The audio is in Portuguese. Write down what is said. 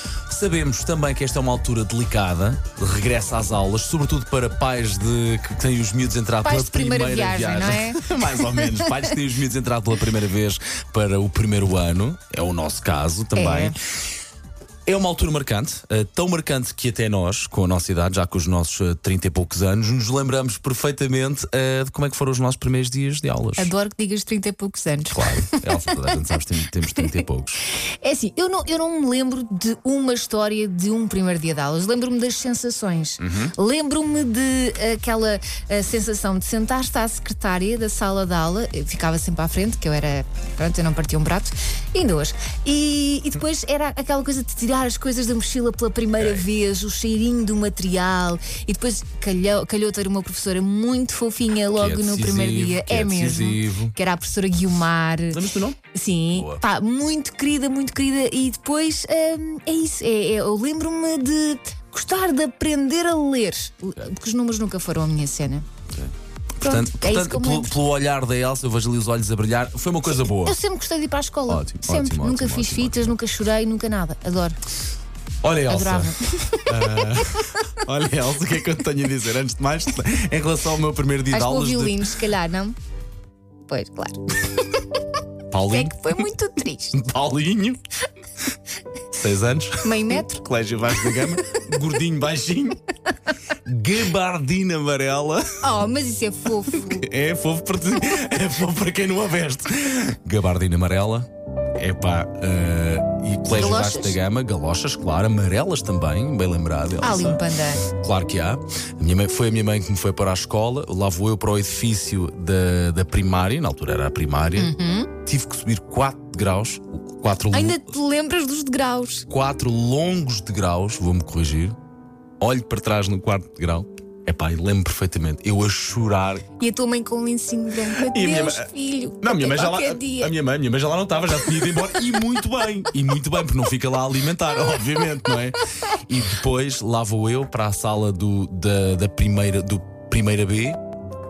Sabemos também que esta é uma altura delicada, de regresso às aulas, sobretudo para pais de, que têm os miúdos a entrar Pais pela de primeira viagem, não é? Mais ou menos. Pais que têm os miúdos a entrar pela primeira vez para o primeiro ano, é o nosso caso também. É uma altura marcante, eh, tão marcante que até nós, com a nossa idade, já com os nossos eh, 30 e poucos anos, nos lembramos perfeitamente eh, de como é que foram os nossos primeiros dias de aulas. Adoro que digas 30 e poucos anos. Claro, Elsa, toda a gente sabe que tem- temos 30 e poucos. É assim, eu não, eu não me lembro de uma história de um primeiro dia de aulas. Lembro-me das sensações. Uhum. Lembro-me de aquela eh, sensação de sentar-te à secretária da sala de aula. Eu ficava sempre à frente, que eu era. Pronto, eu não partia um prato. Ainda hoje. E, e depois era aquela coisa de tirar as coisas da mochila pela primeira vez, o cheirinho do material. E depois calhou, calhou ter uma professora muito fofinha logo no decisivo, primeiro dia. que é é mesmo. decisivo. Que era a professora Guiomar. Lembras-te do nome? Sim, Boa. pá, muito querida, muito querida. E depois hum, é isso. É, é- eu lembro-me de gostar de aprender a ler, porque os números nunca foram a minha cena. Portanto, Pronto, é portanto, isso que eu me pelo, lembro. pelo olhar da Elsa, eu vejo ali os olhos a brilhar. Foi uma coisa boa. Eu sempre gostei de ir para a escola. Ótimo, ótimo, sempre. ótimo, nunca fiz ótimo, fitas, ótimo. nunca chorei, nunca nada. Adoro. Olha, Elsa. Adorava. Ah, olha, Elsa, o que é que eu te tenho a dizer? Antes de mais, em relação ao meu primeiro dia de Acho que o aulas de violino, se calhar, não? Pois, claro. É Paulinho. que foi muito triste. Paulinho. Seis anos. Meio metro. Colégio Vasco da Gama. Gordinho, baixinho. Gabardina amarela. Oh, mas isso é fofo. É fofo para, ti- é fofo para quem não a veste. Gabardina amarela. Epá, eh, e Colégio Galochas. Vasco da Gama, galochas, claro, amarelas também, bem lembrado. Ah, Elsa. limpanda. Claro que há. A minha mãe, foi a minha mãe que me foi para a escola, lá vou eu para o edifício da, da primária, na altura era a primária, tive que subir 4 degraus, 4 Ainda te lembras dos degraus? quatro longos degraus, vou-me corrigir. Olho para trás no quarto degrau. Epá, e lembro perfeitamente. Eu a chorar. E a tua mãe com um lencinho branco. E a minha Adeus, mãe- filho. Não, a minha Até mãe já lá. É qualquer dia. A minha mãe, a minha mãe já lá não estava, já tinha ido embora. E muito bem. E muito bem, porque não fica lá a alimentar, obviamente, não é? E depois lá vou eu para a sala do, da, da primeira, do primeira B.